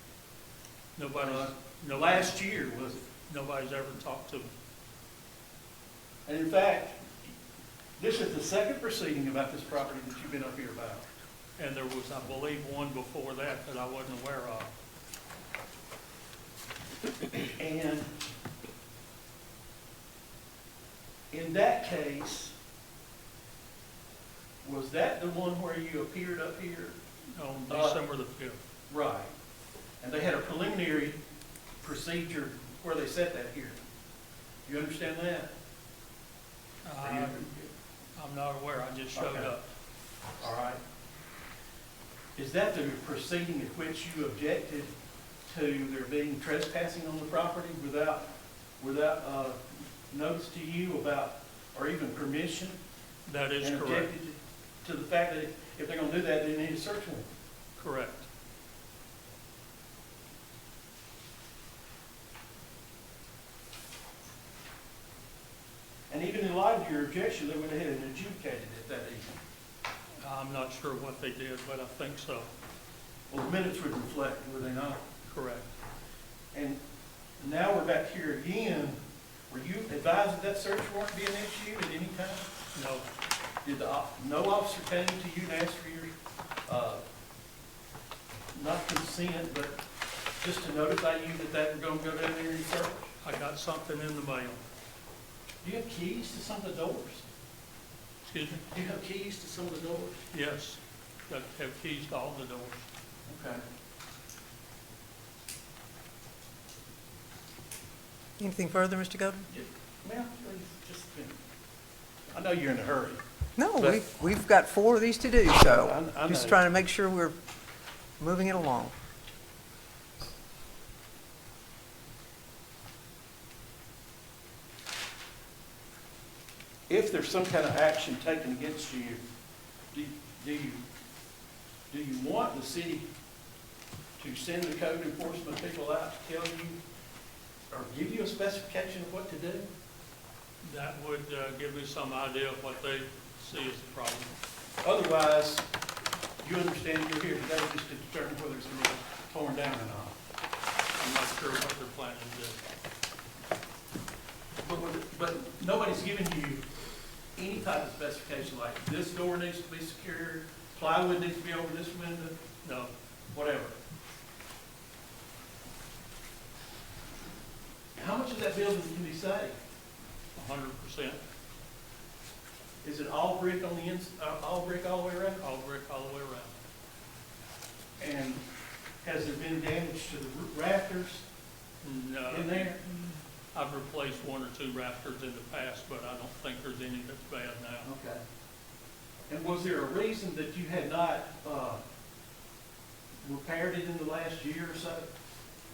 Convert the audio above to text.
Nobody's, Uh, no, last year was, nobody's ever talked to them. and in fact, this is the second proceeding about this property that you've been up here about. And there was, I believe, one before that that I wasn't aware of. And in that case, was that the one where you appeared up here? On Uh, December the fifth, Right. And they had a preliminary procedure where they set that hearing. You understand that? Are you- I, I'm not aware, I just showed Okay. up. All right. Is that the proceeding at which you objected to there being trespassing on the property without, without, uh, notice to you about, or even permission? That is and correct, objected To the fact that if they're gonna do that, they need a search warrant. correct. And even in light of your objection, they went ahead and adjudicated it that evening. I'm not sure what they did, but I think so, Well, the minutes would reflect, would they not? correct. And now we're back here again. Were you advised that that search warrant be an issue at any time? No, Did the, op- no officer came to you and asked for your, uh, not consent, but just to notify you that they were gonna go down there and search? I got something in the mail, Do you have keys to some of the doors? excuse me, Do you have keys to some of the doors? yes, that have keys to all the doors. Okay. Anything further, Mr. Golden? Yeah, Ma'am, please, just a minute. I know you're in a hurry. No, But- we've, we've got four of these to do, so I- I just know. trying to make sure we're moving it along. If there's some kind of action taken against you, do, do you, do you want the city to send the code enforcement people out to tell you or give you a specification of what to do? That would, uh, give me some idea of what they see as the problem. Otherwise, you understand you're here today just to determine whether it's going to be torn down or not. I'm not sure what they're planning to do. But, with- but nobody's given you any type of specification, like this door needs to be secure, plywood needs to be over this window, No, whatever. How much of that building can be saved? hundred percent, Is it all brick on the ins, uh, all brick all the way around? all brick all the way around. And has there been damage to the roo- rafters in No, there? I've replaced one or two rafters in the past, but I don't think there's any that's bad now. Okay. And was there a reason that you had not, uh, repaired it in the last year or so?